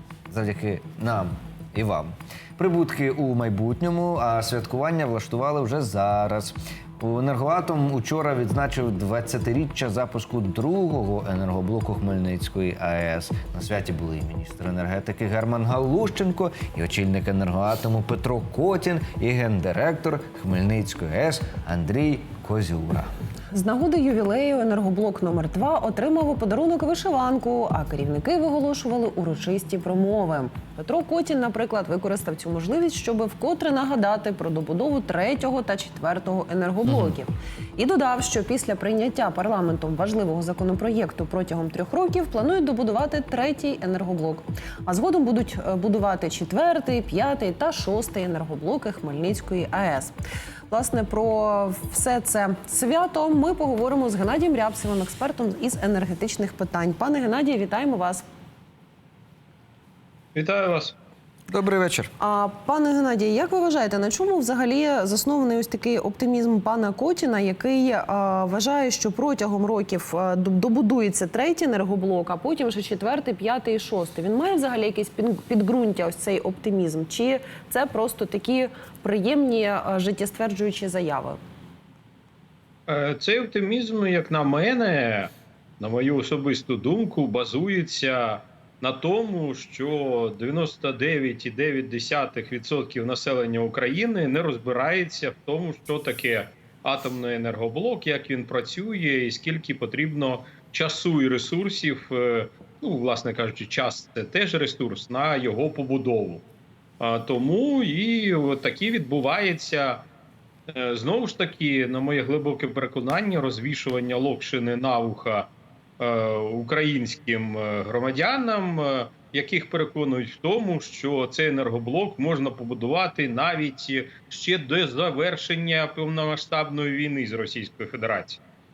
завдяки нам і вам. Прибутки у майбутньому, а святкування влаштували вже зараз. Енергоатом учора відзначив 20-річчя запуску другого енергоблоку Хмельницької АЕС. На святі були і міністр енергетики Герман Галущенко, і очільник енергоатому Петро Котін, і гендиректор Хмельницької АЕС Андрій Козюра. З нагоди ювілею енергоблок номер 2 отримав у подарунок вишиванку, а керівники виголошували урочисті промови. Петро Котін, наприклад, використав цю можливість, щоб вкотре нагадати про добудову третього та четвертого енергоблоків. І додав, що після прийняття парламентом важливого законопроєкту протягом трьох років планують добудувати третій енергоблок. А згодом будуть е, будувати четвертий, п'ятий та шостий енергоблоки Хмельницької АЕС. Власне, про все це свято ми поговоримо з Геннадієм Рябцевим, експертом із енергетичних питань. Пане Геннадію, вітаємо вас. Вітаю вас. Добрий вечір. А пане Геннадію, як ви вважаєте, на чому взагалі заснований ось такий оптимізм пана Котіна, який а, вважає, що протягом років добудується третій енергоблок, а потім вже четвертий, п'ятий і шостий? Він має взагалі якесь підґрунтя ось цей оптимізм? Чи це просто такі приємні життєстверджуючі заяви? Е, Цей оптимізм, як на мене, на мою особисту думку, базується на тому, що 99,9% населення України не розбирається в тому, що таке атомний енергоблок, як він працює, і скільки потрібно часу і ресурсів. е, Ну, власне кажучи, час це теж ресурс на його побудову. А Тому і такі відбувається Е, Знову ж таки, на моє глибоке переконання, розвішування локшини на вуха українським е, громадянам, е, яких переконують в тому, що цей енергоблок можна побудувати навіть ще до завершення повномасштабної війни з Російською Федерацією.